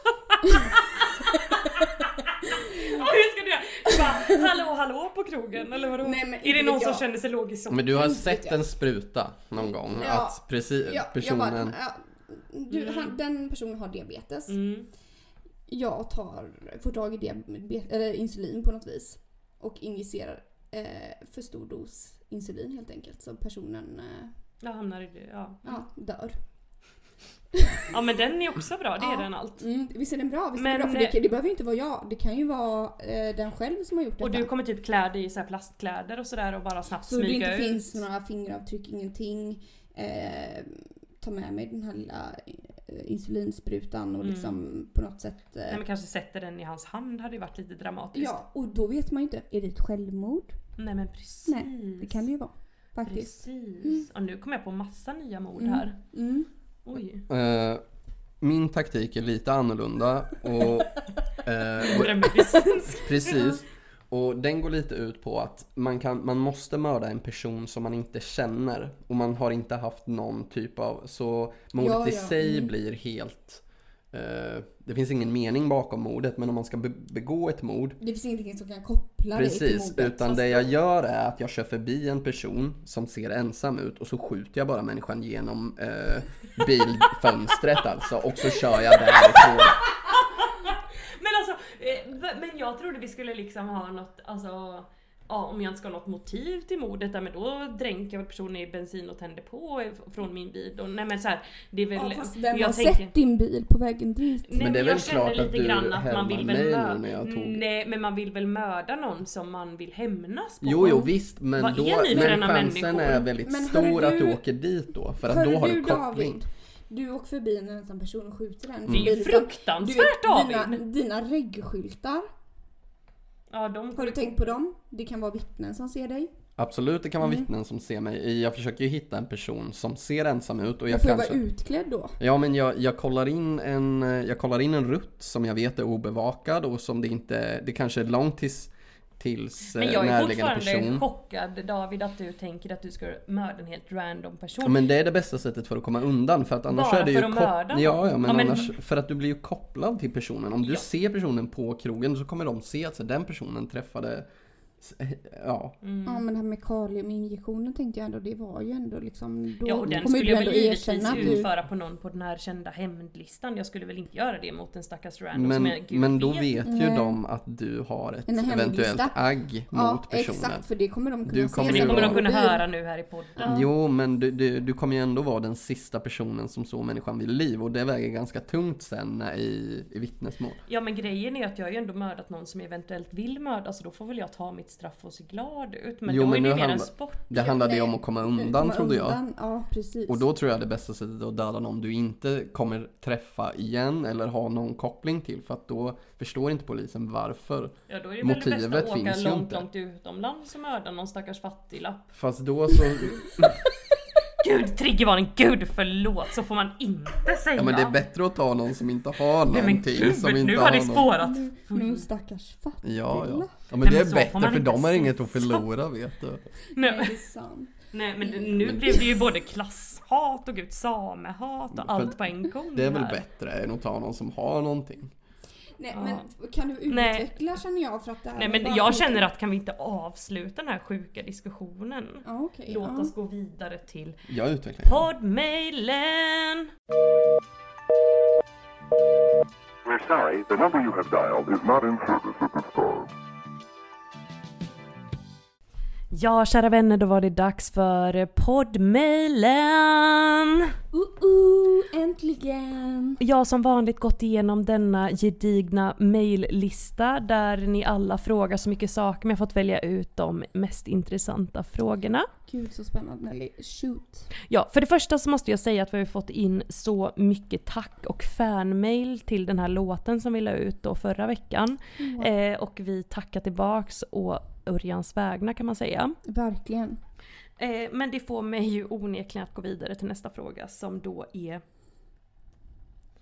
Ja, hur ska du göra? Du bara, hallå hallå på krogen eller vadå? Nej, men är inte det någon vet som jag. känner sig låg i socker? Men du har Inte vet sett jag. en spruta någon gång? Ja. Att precis, Ja, personen... Jag bara, ja, du, Mm. han, den personen har diabetes. Mm. Jag tar, får tag i diabetes, eller insulin på något vis och injicerar eh, för stor dos insulin helt enkelt så personen eh, Jag hamnar i det, ja. ja, dör. Ja men den är också bra, det är Ja. den allt. Mm, visst är den bra? Visst är Men, den bra? För det, eh, kan- det behöver ju inte vara jag. Det kan ju vara eh, den själv som har gjort Och detta. du kommer typ klä dig i så här plastkläder och sådär och bara snabbt så det smyga inte ut. finns några fingeravtryck, ingenting. Eh, ta med mig den här lilla eh, insulinsprutan och Mm. liksom på något sätt. Eh, Nej men kanske sätter den i hans hand hade ju varit lite dramatiskt. ja, och då vet man ju inte. Är det ett självmord? Nej men precis. Nej, Det kan det ju vara. Faktiskt. Precis. Och nu kommer jag på massa nya mord här. Mm. Oj. Eh, min taktik är lite annorlunda och eh, Undrar medicinsk. precis. Och den går lite ut på att man, kan, man måste mörda en person som man inte känner och man har inte haft någon typ av, så mordet Ja, i ja. sig Mm. blir helt eh, Det finns ingen mening bakom mordet men om man ska be- begå ett mord Det finns ingenting som kan koppla det till Precis, mordet. utan fast- det jag gör är att jag kör förbi en person som ser ensam ut och så skjuter jag bara människan genom eh, bilfönstret alltså och så kör jag därifrån. Men alltså, eh, v- men jag trodde vi skulle liksom ha något, alltså Ja, om jag inte ska ha något motiv till mordet, ja, men då dränker jag personen i bensin och tänder på eh, från min bil. Och, nej men så här, det är väl... Ja, fast vem jag har Mm. tänker- sett din bil på vägen dit? Nej, Men det är jag väl känner klart att lite du grann att man härmar vill mig väl nu mö- när jag tog- Nej men man vill väl mörda någon som man vill hämnas på. Jo, jo visst, men, Vad är då, ni för men ena chansen människor? är väldigt Men hörru stor att du du- åker dit då för att Hörru då har du du koppling. David, du åker förbi en ensam person och skjuter den. Det är ju fruktansvärt Mm. dina, David! dina reggskyltar, Ja, de har du tänkt på dem? Det kan vara vittnen som ser dig. Absolut, det kan Mm. vara vittnen som ser mig. Jag försöker ju hitta en person som ser ensam ut och Du jag får ju vara kanske... utklädd då. Ja men jag, jag, kollar in en, jag kollar in en rutt som jag vet är obevakad och som det inte, det kanske är långt tills, tills eh, Men jag är närliggande fortfarande person. chockad David att du tänker att du ska mörda en helt random person. Men det är det bästa sättet för att komma undan för att annars Bara är det ju för att kop- mörda ja, någon? ja, men Ja, men- annars för att du blir ju kopplad till personen. Om du Ja. ser personen på krogen så kommer de se att så, den personen träffade eh, Ja, Mm. Ja men det här med kaliuminjektionen tänkte jag ändå, det var ju ändå liksom... Då ja, och den kommer skulle du jag ändå väl givetvis erkänna att du- utföra på någon på den här kända hämndlistan. Jag skulle väl inte göra det mot en stackars random som men, jag gud men då vet. vet ju de att du har ett En hemlista. eventuellt agg Ja mot personen. exakt, för det kommer de kunna Du kommer se. Men ju det kommer vara- de kunna Mobil. höra nu här i podden. Jo, men du, du, du kommer ju ändå vara den sista personen som såg människan vid liv och det väger ganska tungt sen i, i vittnesmål. Ja men grejen är att jag har ju ändå mördat någon som eventuellt vill mörda så då får väl jag ta mitt straff och se glad ut. Men Jo, då men är det nu ju mer en handlar- sport. Det handlade ju om nej. att komma undan Komma trodde jag. undan, Ja precis. Och då tror jag det bästa sättet att döda någon du inte kommer träffa igen eller ha någon koppling till för att då förstår inte polisen varför. Ja då är det väl det bästa Motivet att åka finns ju långt, inte. långt utomlands och mörda någon stackars fattiglapp. Fast då så... Gud, triggervarning! Gud förlåt! Så får man inte säga! Ja men det är bättre att ta någon som inte har Nej men någonting. gud, som inte nu har det någon- spårat! Nu, Mm. nu stackars fattig. Ja, ja. ja men men det är så får bättre man för inte de har se. inget att förlora vet du. Nej, Nej, det är sant. nej men det- nu blev det ju både klasshat och gud samehat och allt på en gång Det är väl här. bättre än att ta någon som har någonting. Nej, Ja. men kan du Nej. utveckla känner jag för att det här Nej var men bara jag sjukt. känner att kan vi inte avsluta den här sjuka diskussionen? Ja, okej, Låt ja. oss gå vidare till Jag utvecklar gärna. poddmailen! We're sorry, the number you have dialed is not in service at this time. Ja kära vänner, då var det dags för poddmailen! Uh, uh, äntligen! Jag har som vanligt gått igenom denna gedigna maillista där ni alla frågar så mycket saker men jag har fått välja ut de mest intressanta frågorna. Gud så spännande Nelly. Shoot. Ja, för det första så måste jag säga att vi har fått in så mycket tack och fanmail till den här låten som vi la ut då förra veckan. Eh, och vi tackar tillbaks å Örjans vägnar kan man säga. Verkligen. Eh, men det får mig ju onekligen att gå vidare till nästa fråga som då är...